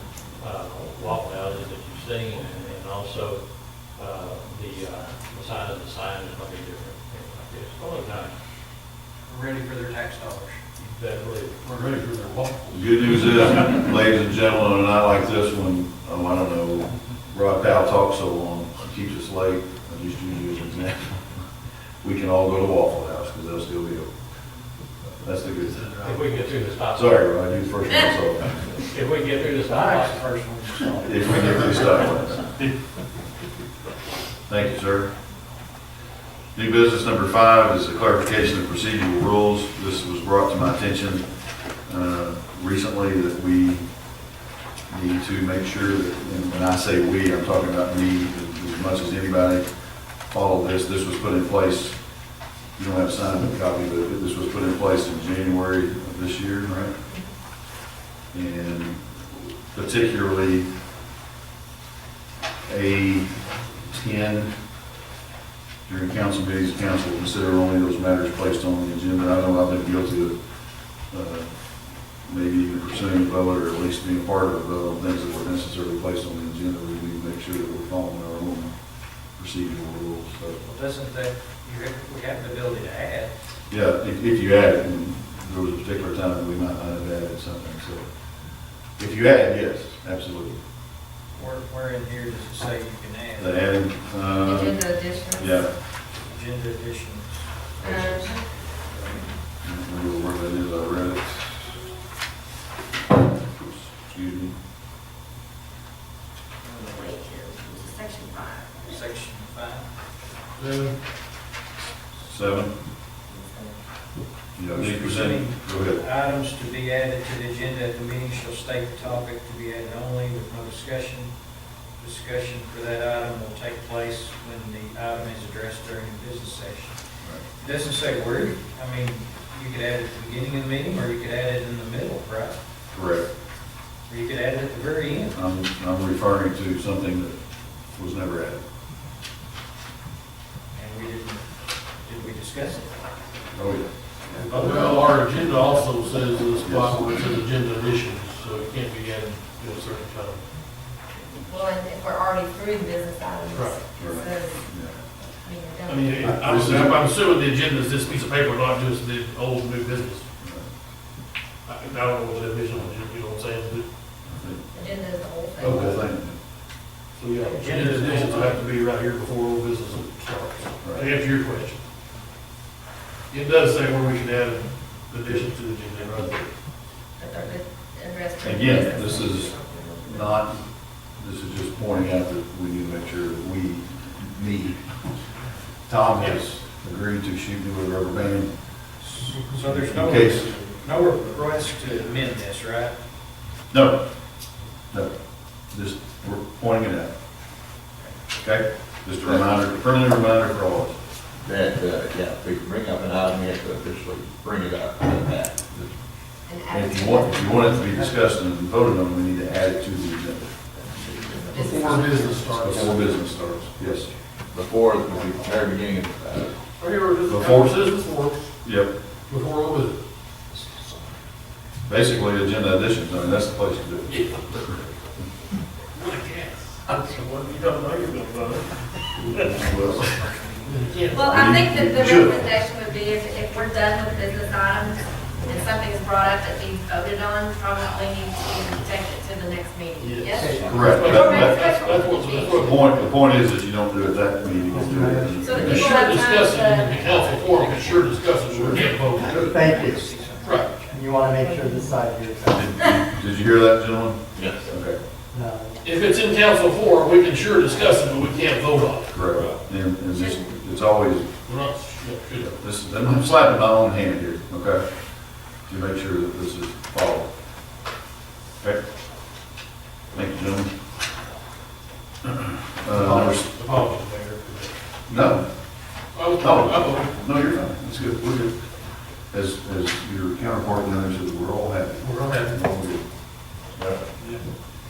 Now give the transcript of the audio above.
uh, walk houses that you've seen, and and also uh, the uh, the size of the sign is going to be different, things like this. It's going to look nice. We're Ready for their tax dollars? You better believe it. We're ready for their walk. The Good news is, ladies and gentlemen, and I like this one, oh, I don't know, Rod Powell talks so long, keeps us late, I just use you as an example. We can all go to Waffle House, because they'll still be open. That's the good thing. If we can get through the stop. Sorry, Rod, you the first one, so, If we can get through the stop. That's sign. the first one. if we get this stuff. Thank you, sir. New business number five is a clarification of procedural rules. This was brought to my attention uh, recently that we need to make sure that, and when I say we, I'm talking about me as as much as anybody, follow this. This was put in place, you don't have a signed copy, but this was put in place in January of this year, right? And particularly A ten, during council meetings, the council will consider only those matters placed on the agenda. I know I've been guilty of, uh, maybe even pursuing a vote or at least being part of a vote on things that were necessarily placed on the agenda. We need to make sure that we're following our own procedural rules, so. Well, doesn't that, you have, we have the ability to add, Yeah, if, if you add it, and there was a particular time that we might not have added something, so. If you add, it, yes, absolutely. where, where in here does it say you can The add adding, uh, Agenda additions. yeah, agenda additions? Um, I don't remember where that is, I read it. Excuse me. wait, it's Section five. Section five? Seven, you know, eight percent, go ahead. Items to be added to the agenda at the meeting shall state the topic to be added only with no discussion. Discussion for that item will take place when the item is addressed during the business session. It Doesn't say where, I mean, you could add it at the beginning of the meeting, or you could add it in the middle, right? Correct. Or you could add it at the very end. I'm, I'm referring to something that was never added. And we didn't, did we discuss it? Oh, yeah. Well, our agenda also says in this block where it says agenda additions, so it can't be added to a certain time. Well, and if we're already through the business items, Right, it right. says, Yeah. I mean, I mean, I- I'm assuming, I'm assuming the agenda is this piece of paper, not just the old new business. I I don't know what that vision was, you know what I'm saying? I think agenda is the whole The whole thing. thing, So, yeah, agenda additions will have to be right here before old business starts. To right, answer your question. It does say where we can add additions to the agenda, right? But they're good, addressed. through the Again, business. this is not, this is just pointing out that we need to make sure that we, me, Tom has agreed to shoot me with a rubber band. So there's no, In case, no request to amend this, right? no, no, just, we're pointing it out. Okay? Just a reminder, friendly reminder for all of us. That, uh, yeah, if we can bring up an item, we have to officially bring it up at that. And And if add- you want, if you want it to be discussed and voted on, we need to add it to the agenda. Before business starts. Before business starts, yes. Before the very beginning of, uh, Or you were just- Before- before, Yep, before old business. basically agenda additions, I mean, that's the place to do it. What a guess. That's the one you don't know you're gonna vote. Well, Well, I think that the Sure. recommendation would be if, if we're done with business items and something's brought up that needs voted on, probably need to take it to the next meeting. Yes? Correct. That's- That- that's- that- That's that's what, that's The what. point, the point is that you don't do it that meeting. So that You people sure have discuss it in time the to. council forum, you sure discuss it, we're getting voted. Thank you. Right. And you want to make sure this side here is up. Did you hear that, gentlemen? Yes. Okay, No. If it's in council forum, we can sure discuss it, but we can't vote on it. correct. And, and this, it's always, We're not, yeah, sure. this, I'm slapping my own hand here, okay? To make sure that this is followed. Okay? Thank you, gentlemen. Uh, there's- Apologies, Mayor. no, I was, I voted. no, you're fine. It's good. We're good. As, as your counterpart in there says, we're all happy. We're on that. We're all good. Yeah.